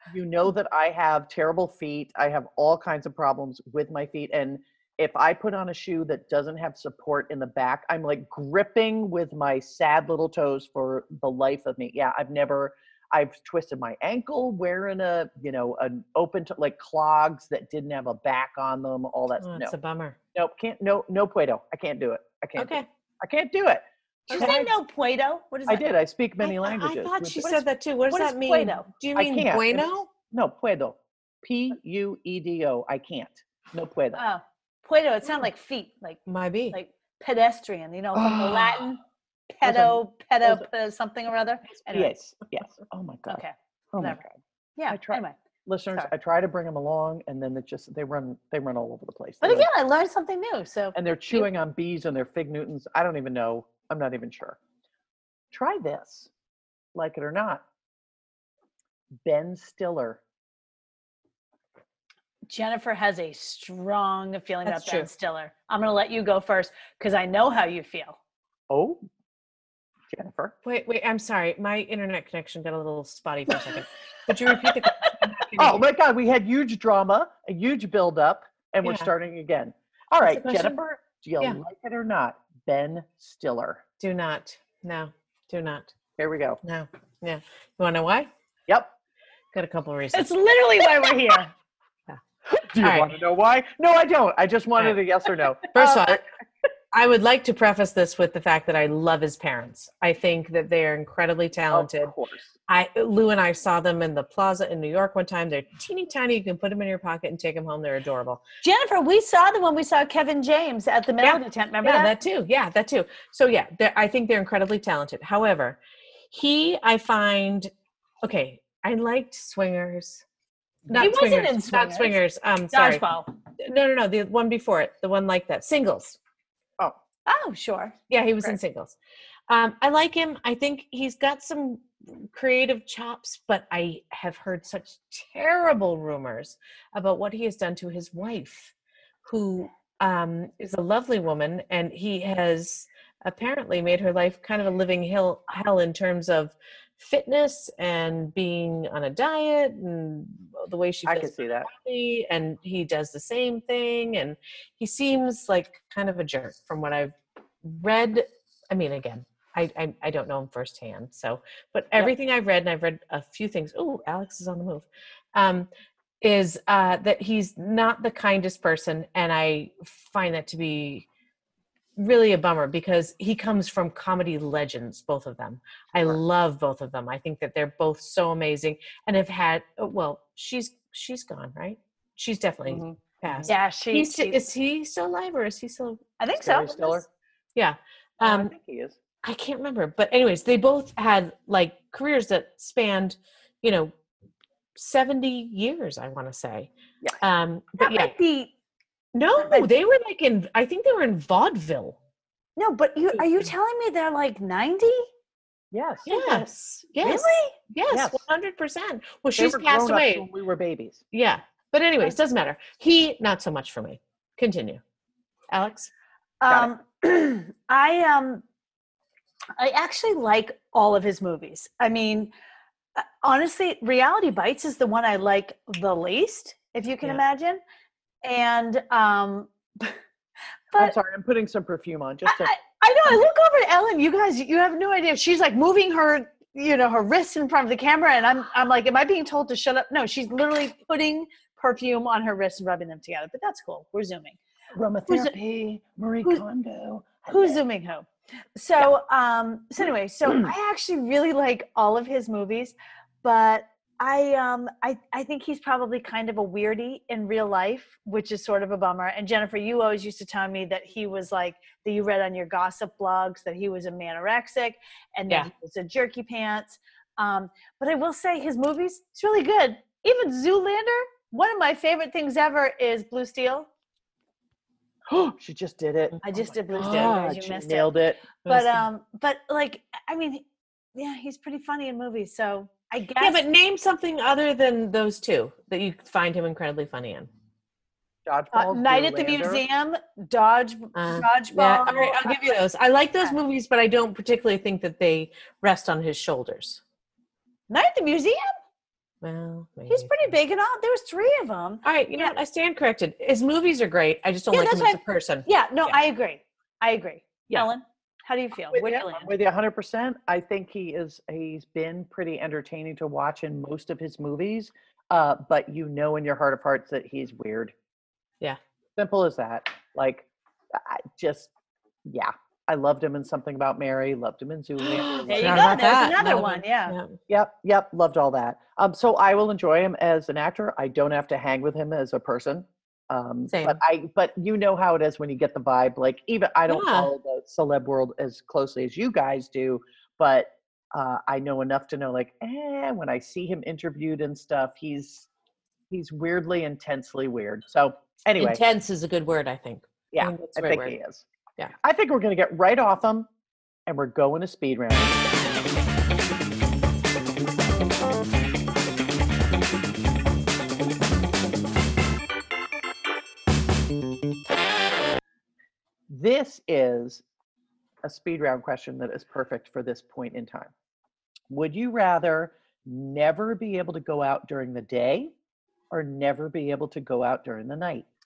you know that I have terrible feet. I have all kinds of problems with my feet. And if I put on a shoe that doesn't have support in the back, I'm like gripping with my sad little toes for the life of me. Yeah, I've never, I've twisted my ankle wearing a, you know, an open, to, like clogs that didn't have a back on them, all that. oh, no, it's a bummer nope, can't, no, no Puedo. I can't do it. I can't. Do it. okay I can't do it. Did Okay. you say no Plato? What is I that? did. I speak I- many I- languages. I thought which she is- said that too. What does what is that mean? Bueno? Do you I mean can't. bueno? No, Uh puedo. P U E D O. I can't. No puedo. Oh, Puedo. It sounded like feet, like Might be. like pedestrian. You know, from the Ah, Latin those are- pedo, pedo, those are- pe- something or other. Anyway, Yes. Yes. Oh my god. okay, Oh my whatever. god. yeah. try- Anyway, Listeners, Sorry. I try to bring them along, and then they just they run they run all over the place. but They're like- again, I learned something new. So and they're chewing on bees and their fig newtons. I don't even know. I'm not even sure. Try this, like it or not. Ben Stiller. Jennifer has a strong feeling That's about Ben true. Stiller. I'm going to let you go first because I know how you feel. Oh, Jennifer. Wait, wait. I'm sorry. My internet connection got a little spotty for a second. Could you repeat the? question? I'm not hearing Oh you. my God, we had huge drama, a huge buildup, and we're Yeah. starting again. What's All the right, question? Jennifer, do you Yeah. like it or not? Ben Stiller. do not. No. Do not. Here we go. No. Yeah. You want to know why? Yep. Got a couple of reasons. That's literally why we're here. Do you All right. want to know why? No, I don't. I just wanted a yes or no. First Uh, of all, I would like to preface this with the fact that I love his parents. I think that they are incredibly talented. Of course. I Lou and I saw them in the plaza in New York one time. They're teeny tiny. You can put them in your pocket and take them home. They're adorable. Jennifer, we saw them when we saw Kevin James at the Melody tent. Remember yeah, that? that? too. Yeah, that too. So yeah, they're- I think they're incredibly talented. However, he, I find, okay, I liked swingers. Not He wasn't swingers, in Not swingers. Um, sorry. Dodgeball. No, no, no. The one before it. The one like that. Singles. Oh, sure. Yeah, he was in Correct. singles. Um, I like him. I think he's got some creative chops, but I have heard such terrible rumors about what he has done to his wife, who um, is a lovely woman, and he has apparently made her life kind of a living hell, hell in terms of fitness and being on a diet and the way she I feels can see that. happy, and he does the same thing and he seems like kind of a jerk from what i've read i mean again i i, I don't know him firsthand so but everything i've read and i've read a few things oh alex is on the move um is uh, that he's not the kindest person, and I find that to be really a bummer because he comes from comedy legends, both of them. I Sure. love both of them. I think that they're both so amazing and have had. oh, Well, she's she's gone, right? She's definitely Mm-hmm. Mhm. passed. Yeah, she. Mm-hmm. He's, she- is he still alive or is he still? I think so. Jerry Stiller. Yeah. Um, I Um, think he is. I can't remember, but anyways, they both had like careers that spanned, you know, seventy years. I want to say. Yeah. Um, That but yeah, might be. no, might- they were like in. I think they were in vaudeville. No, but you are you Mhm. telling me they're like ninety? Yes. Yes. Yes. Really? Yes. Yes. One hundred percent. Well, They she's were passed grown-ups away. when we were babies. Yeah. But anyways, doesn't matter. He not so much for me. Continue, Alex. Um, Got I um, I actually like all of his movies. I mean, uh, honestly, Reality Bites is the one I like the least, if you can Yeah. imagine. And um, but I'm sorry. I'm putting some perfume on just to I, I know. I Mm-hmm. look over at Ellen. You guys, you have no idea. She's like moving her, you know, her wrist in front of the camera, and I'm, I'm like, am I being told to shut up? No, she's literally putting perfume on her wrist and rubbing them together. But that's cool. We're zooming. aromatherapy, Marie who's- Kondo. I Who's love- zooming who? So, um, so anyway, so I actually really like all of his movies, but I, um, I, I think he's probably kind of a weirdie in real life, which is sort of a bummer. And Jennifer, you always used to tell me that he was like that you read on your gossip blogs that he was a manorexic and Yeah. that he was a jerky pants. Um, but I will say his movies, it's really good. Even Zoolander, one of my favorite things ever is Blue Steel. she just did it. Oh I just my did Blue Steel, God, guys, you she missed it. nailed it. but um but like i mean yeah he's pretty funny in movies so i guess yeah, but name something other than those two that you find him incredibly funny in. uh, Dodgeball. night at the Zoolander. museum dodge Uh, Yeah, dodgeball all right, I'll give you those. I like those movies, but I don't particularly think that they rest on his shoulders. night at the museum Well, he's maybe. pretty big and all there was three of them All right, you know Yeah. what? I stand corrected. His movies are great. I just don't Yeah, like that's him as a what person. yeah no Yeah. i agree i agree Yeah. ellen how do you feel With Where do you, you I'm land? with you 100%. I think he is, he's been pretty entertaining to watch in most of his movies, uh, but you know in your heart of hearts that he's weird. Yeah. Simple as that. Like, I just, yeah. I loved him in Something About Mary, loved him in Zoolander. loved there you Forgot go about there's that. another Another one one. yeah Yep, yep, loved all that. Um, so I will enjoy him as an actor. I don't have to hang with him as a person. Um, Same. But I, but you know how it is when you get the vibe. Like even I don't Yeah. follow the celeb world as closely as you guys do, but uh, I know enough to know. Like, eh, when I see him interviewed and stuff, he's he's weirdly intensely weird. So anyway, Intense is a good word, I think. Yeah, I think that's I the right think word. he is. Yeah. I think we're gonna get right off him, and we're going to speed round. This is a speed round question that is perfect for this point in time. Would you rather never be able to go out during the day or never be able to go out during the night?